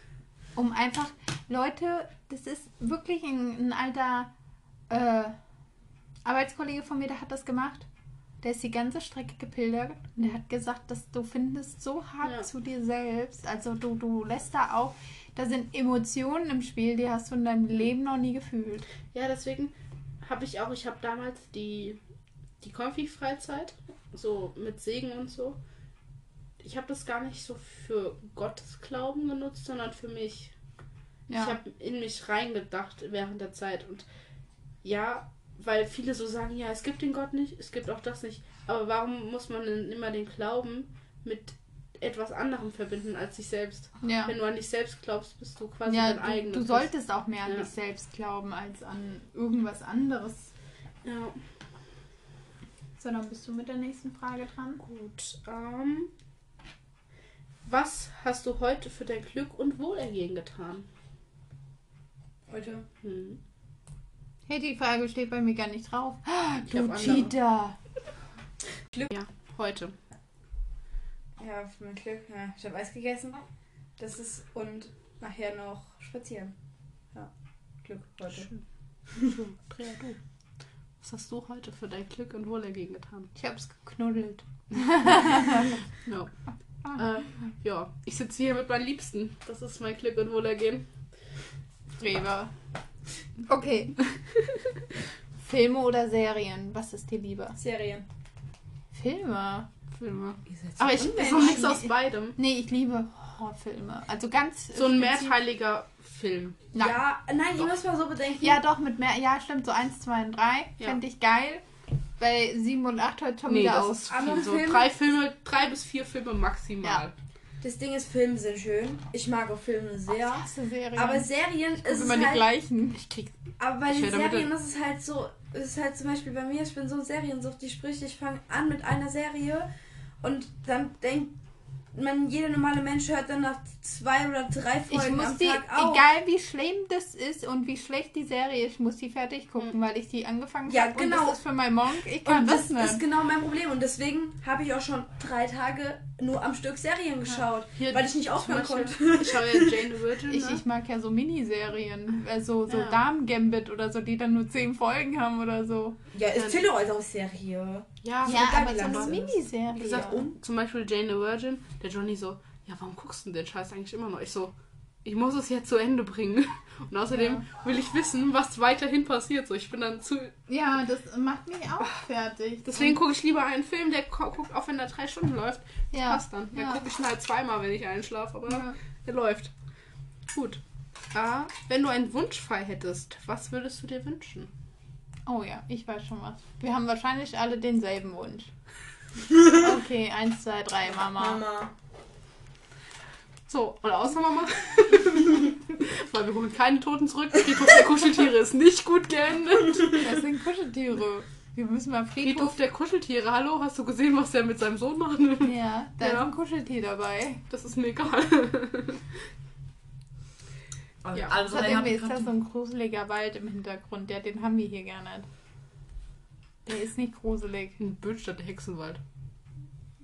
um einfach Leute, das ist wirklich ein, ein alter äh, Arbeitskollege von mir, der hat das gemacht. Der ist die ganze Strecke gepilgert und der hat gesagt, dass du findest so hart Ja. zu dir selbst. Also du, du lässt da auch, da sind Emotionen im Spiel, die hast du in deinem Leben noch nie gefühlt. Ja, deswegen habe ich auch, ich habe damals die, die Konfi-Freizeit, so mit Segen und so. Ich habe das gar nicht so für Gottesglauben genutzt, sondern für mich. Ja. Ich habe in mich reingedacht während der Zeit und ja, weil viele so sagen, ja, es gibt den Gott nicht, es gibt auch das nicht. Aber warum muss man denn immer den Glauben mit etwas anderem verbinden als sich selbst? Ja. Wenn du an dich selbst glaubst, bist du quasi ja, dein eigener. du, du Christ. solltest auch mehr an Ja. dich selbst glauben als an irgendwas anderes. Ja, So, dann bist du mit der nächsten Frage dran. gut. Ähm, was hast du heute für dein Glück und Wohlergehen getan? Heute. Hm. Hey, die Frage steht bei mir gar nicht drauf. hab Du andere. Cheater. Ja, heute. Ja, für mein Glück. Ja, ich habe Eis gegessen. Das ist und nachher noch spazieren. Ja, Glück heute. Schön. Drea, du. Was hast du heute für dein Glück und Wohlergehen getan? Ich hab's geknuddelt. No. Äh, ja, ich sitze hier mit meinen Liebsten. Das ist mein Glück und Wohlergehen. Streber. Okay. Filme oder Serien? Was ist dir lieber? Serien. Filme. Filme. Ihr seid Aber ich ist noch nichts aus beidem. Nee, ich liebe Horrorfilme. Also ganz. So ein spezifisch- mehrteiliger Film. Nein. Ja. Ja, nein, Doch. ich muss mal so bedenken. ja, doch, mit mehr. Ja, stimmt, so 1, 2 und 3. Ja. Fände ich geil. Bei 7 und 8 hört schon Nee, wieder das aus. ist Aber viel. So Film- drei Filme, drei bis vier Filme maximal. Das Ding ist, Filme sind schön. Ich mag auch Filme sehr. Ich hasse Serien. aber Serien ist es immer die halt, gleichen. Ich krieg Aber bei Ich den wär damit- Serien ist es halt so, es ist halt zum Beispiel bei mir, ich bin so seriensuchtig, sprich, ich fange an mit einer Serie und dann denkt man, jeder normale Mensch hört dann nach zwei oder drei Folgen Ich muss am die, Tag auf. egal wie schlimm das ist und wie schlecht die Serie ist, ich muss die fertig Mhm. gucken, weil ich die angefangen Ja, habe. Und genau. das ist für mein Monk. Ich kann Und das das, ist nicht. genau mein Problem und deswegen habe ich auch schon drei Tage nur am Stück Serien geschaut, Hier weil ich nicht aufhören Zum konnte. Beispiel, ich schaue ja Jane the Virgin. Ich, ne? ich mag ja so Miniserien, äh, so, so Ja. Damen-Gambit oder so, die dann nur zehn Folgen haben oder so. Ja, ist Tillerold auch Serie. ja, Ja, aber so eine Wie Miniserie. gesagt, oh. um zum Beispiel Jane the Virgin, der Johnny so, ja, warum guckst du denn den Scheiß eigentlich immer noch? Ich so, ich muss es ja zu Ende bringen. Und außerdem will ich wissen, was weiterhin passiert. So, ich bin dann zu. Ja, das macht mich auch fertig. Deswegen gucke ich lieber einen Film, der ko- guckt, auch wenn er drei Stunden läuft. Und- ja. Passt dann. Dann Ja. gucke ich ihn halt zweimal, wenn ich einschlafe, aber Ja. der läuft. Gut. Ah, wenn du einen Wunsch frei hättest, was würdest du dir wünschen? Oh ja, ich weiß schon was. Wir haben wahrscheinlich alle denselben Wunsch. Okay, eins, zwei, drei, Mama. Mama. So, und außer Mama. Weil wir holen keine Toten zurück. Friedhof der Kuscheltiere ist nicht gut geendet. Das sind Kuscheltiere. Wir müssen mal Friedhof. Friedhof der Kuscheltiere, hallo, hast du gesehen, was der mit seinem Sohn machen will? Ja, da ist Ja. ein Kuscheltier dabei. Das ist mir egal. Ja. Also irgendwie ist da so ein gruseliger Wald im Hintergrund. Ja, den haben wir hier gar nicht. Der ist nicht gruselig. In Böhnstadt, der Hexenwald.